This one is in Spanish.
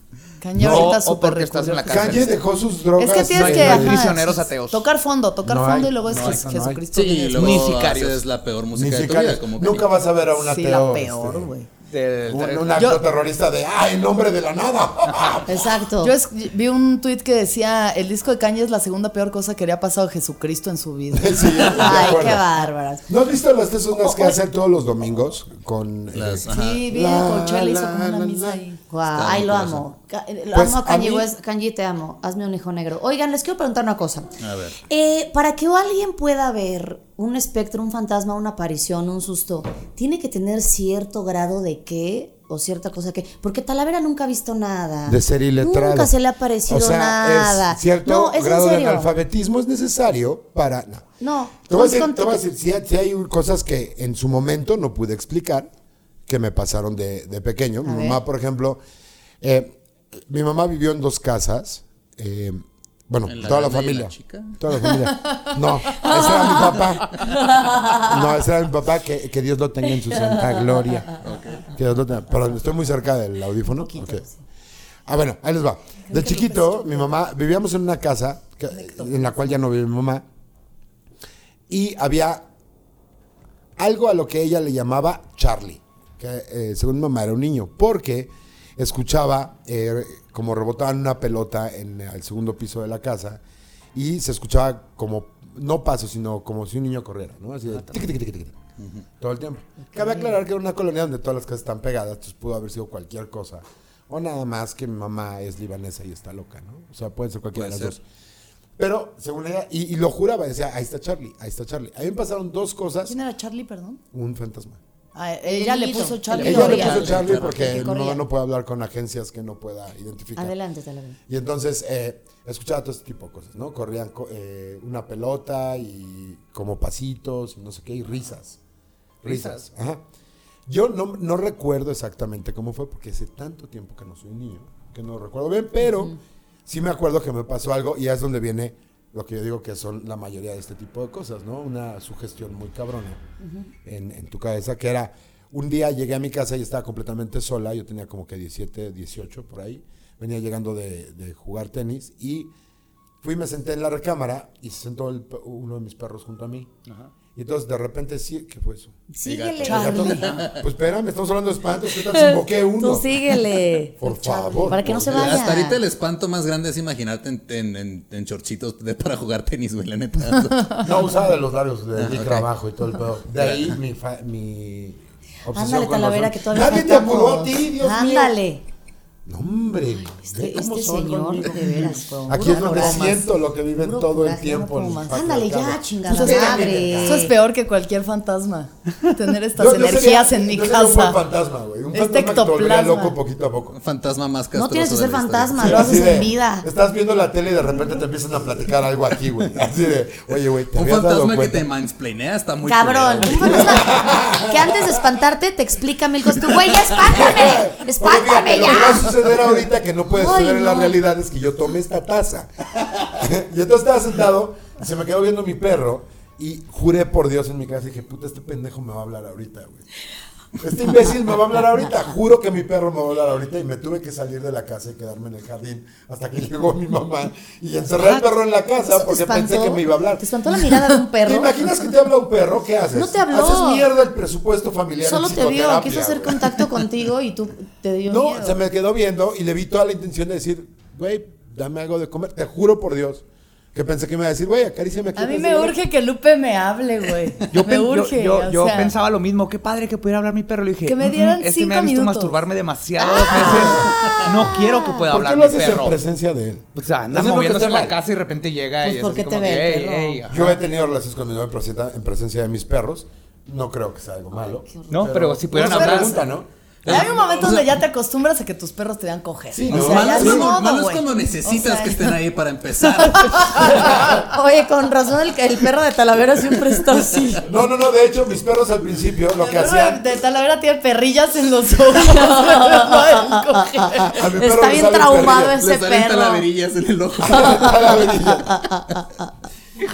Caña No, ahorita o súper porque estás en la recurrente. cárcel. Kanye dejó sus drogas. Es que tienes no hay que. nadie. ajá, prisioneros sí, ateos. Tocar fondo, tocar No fondo hay, y luego es no hay, Jes- no hay. Jesucristo. Sí, y viene. luego Ni sicarios. haces la peor música Ni de tu siquiera- vida. Como que- Nunca vas a ver a un Sí, ateo. la peor, este, güey. De- un, de- un acto terrorista de ¡ah, el nombre de la nada! Exacto. Yo es- vi un tuit que decía: el disco de Caña es la segunda peor cosa que le ha pasado a Jesucristo en su vida. Sí, de Ay, acuerdo. qué bárbaras. ¿No has visto las tesonas que hacen todos los domingos con eh, Las- ajá. Sí, vi, La, con Chela hizo la, como una la, misa la. ahí. Guau, Está ay, mi lo corazón. amo. Ca- eh, Lo Pues, amo a a Kanye mí- West. Kanye, te amo. Hazme un hijo negro. Oigan, les quiero preguntar una cosa. A ver. Eh, para que alguien pueda ver un espectro, un fantasma, una aparición, un susto, tiene que tener cierto grado de qué o cierta cosa que. Porque Talavera nunca ha visto nada. de ser iletrado. Nunca se le ha parecido O sea, nada. Es cierto no, es grado en de serio. analfabetismo es necesario para. no. No, Te voy a es decir, con- te voy a decir, sí hay- sí hay un- cosas que en su momento no pude explicar, que me pasaron de, de pequeño. mi ver. mamá, por ejemplo, eh, mi mamá vivió en dos casas. eh, bueno, ¿En la toda la grande y en familia. la chica? Toda la familia. No, ese era mi papá. No, ese era mi papá, que, que Dios lo tenga en su santa gloria. Que Dios lo tenga. Perdón, estoy muy cerca del audífono. Ok. Ah, bueno, ahí les va. De chiquito, mi mamá, vivíamos en una casa que- en la cual ya no vive mi mamá. Y había algo a lo que ella le llamaba Charlie, que eh, según mi mamá era un niño, porque escuchaba eh, como rebotaban una pelota en el segundo piso de la casa y se escuchaba como, no paso, sino como si un niño corriera, ¿no? Así de Ah, tiqui, tiqui, tiqui, tiqui, todo el tiempo. Cabe aclarar que era una colonia donde todas las casas están pegadas, entonces pudo haber sido cualquier cosa. O nada más que mi mamá es libanesa y está loca, ¿no? O sea, puede ser cualquiera de Puede las ser. dos. Pero, según ella, y, y lo juraba, decía, ahí está Charlie, ahí está Charlie. A mí me pasaron dos cosas, ¿Quién era Charlie, perdón? un fantasma. Ah, ella le niñito. puso Charlie. Ella le Correa. puso Charlie Que porque mi corría. mamá no puede hablar con agencias que no pueda identificar. Adelante, Talavera. Y entonces eh, escuchaba todo este tipo de cosas, ¿no? Corrían co- eh, una pelota y como pasitos y no sé qué, y risas. Risas. Ajá. Yo no, no recuerdo exactamente cómo fue porque hace tanto tiempo que no soy niño, que no lo recuerdo bien, pero sí me acuerdo que me pasó algo y es donde viene lo que yo digo que son la mayoría de este tipo de cosas, ¿no? Una sugestión muy cabrona en, en tu cabeza, que era, un día llegué a mi casa y estaba completamente sola, yo tenía como que 17, 18 por ahí, venía llegando de, de jugar tenis y fui y me senté en la recámara y se sentó el pe- uno de mis perros junto a mí. Y entonces de repente sí, ¿qué fue eso? Síguele. Gato. Pues espérame, estamos hablando de espantos. ¿Qué tal si invoqué uno? Tú síguele. Por Charlie, favor, Para que por no se Dios. vaya. Hasta ahorita el espanto más grande es imaginarte en, en, en- en chorchitos de- para jugar tenis, güey, la neta. No usaba de los labios de mi Ah, ok. trabajo y todo el pedo. De ahí mi. fa- mi obsesión Ándale, con los Talavera, hombres. que todavía Nadie te falta apuró todo. a ti, Dios mío. Ándale. No, hombre. ve Este, cómo este son señor, conmigo. de veras, con Aquí puro es donde coraje. siento lo que viven Puro todo el coraje, tiempo. no en puedo más. patio Ándale de ya, cama. chingada Espérame. madre. Eso es peor que cualquier fantasma. Tener estas Yo- yo sería- energías en mi yo sería un buen casa. fantasma, güey. Un Un Este Es fantasma que te volvería tectoplasma. loco poquito a poco. Fantasma más castroso. No tienes que de ser la fantasma, Sí, lo haces así de, en vida. Estás viendo la tele y de repente te empiezan a platicar algo aquí, güey. Así de, oye, güey, historia. te Un habías dado fantasma que cuenta? te mansplainea está muy Cabrón, culero, un güey. fantasma que antes de espantarte te explica mil cosas. Tú, güey, ya espántame, Oye, fíjate, espántame Lo que va a ya. suceder ahorita que no puede Ay, suceder en la no. realidad es que yo tomé esta taza. y entonces estaba sentado y se me quedó viendo mi perro y juré por Dios en mi casa dije, puta, este pendejo me va a hablar ahorita, güey. Este imbécil me va a hablar ahorita, juro que mi perro me va a hablar ahorita y me tuve que salir de la casa y quedarme en el jardín hasta que llegó mi mamá y encerré al perro en la casa porque pensé que me iba a hablar. ¿Te espantó la mirada de un ¿Te perro? imaginas que te habla un perro? ¿Qué haces? No te habló. Haces mierda el presupuesto familiar. Solo en te vio, psicoterapia, quiso hacer güey. contacto contigo y tú te dio No, miedo. se me quedó viendo y le vi toda la intención de decir, güey, dame algo de comer. Te juro por Dios que pensé que me iba a decir, güey, acaríciame aquí. A mí me urge que Lupe me hable, güey. Yo, me pen- yo- urge. yo- o yo sea, pensaba lo mismo. Qué padre que pudiera hablar mi perro. Le dije, Que me "Ujú, dieran este cinco me ha visto minutos". Ah. masturbarme demasiado dos veces. No quiero que pueda ¿Por qué hablar lo mi haces en perro. presencia de él? Pues, O sea, Eso anda es lo que moviéndose está en la mal. casa y de repente llega Pues, y es ¿por así qué como te que, ve el "Ey, perro?" ey, ajá. Yo he tenido relaciones con mi novia en presencia- en presencia de mis perros. No creo que sea algo malo. No, pero si pudieran Pero se hablar- pregunta, ¿no? Hay un momento donde ya te acostumbras a que tus perros te dan coger. Sí, o ¿no? sea, Malo ya es ni cuando- modo, malo es güey. cuando necesitas O sea, que estén ahí para empezar. Oye, con razón el, el perro de Talavera siempre está así. No, no, no. De hecho, mis perros al principio lo que el perro hacían. De Talavera tiene perrillas en los ojos. güey, no dejan coger. A mi perro Está le bien salen traumado perrillas. ese Le salen perro. talaverillas en el ojo.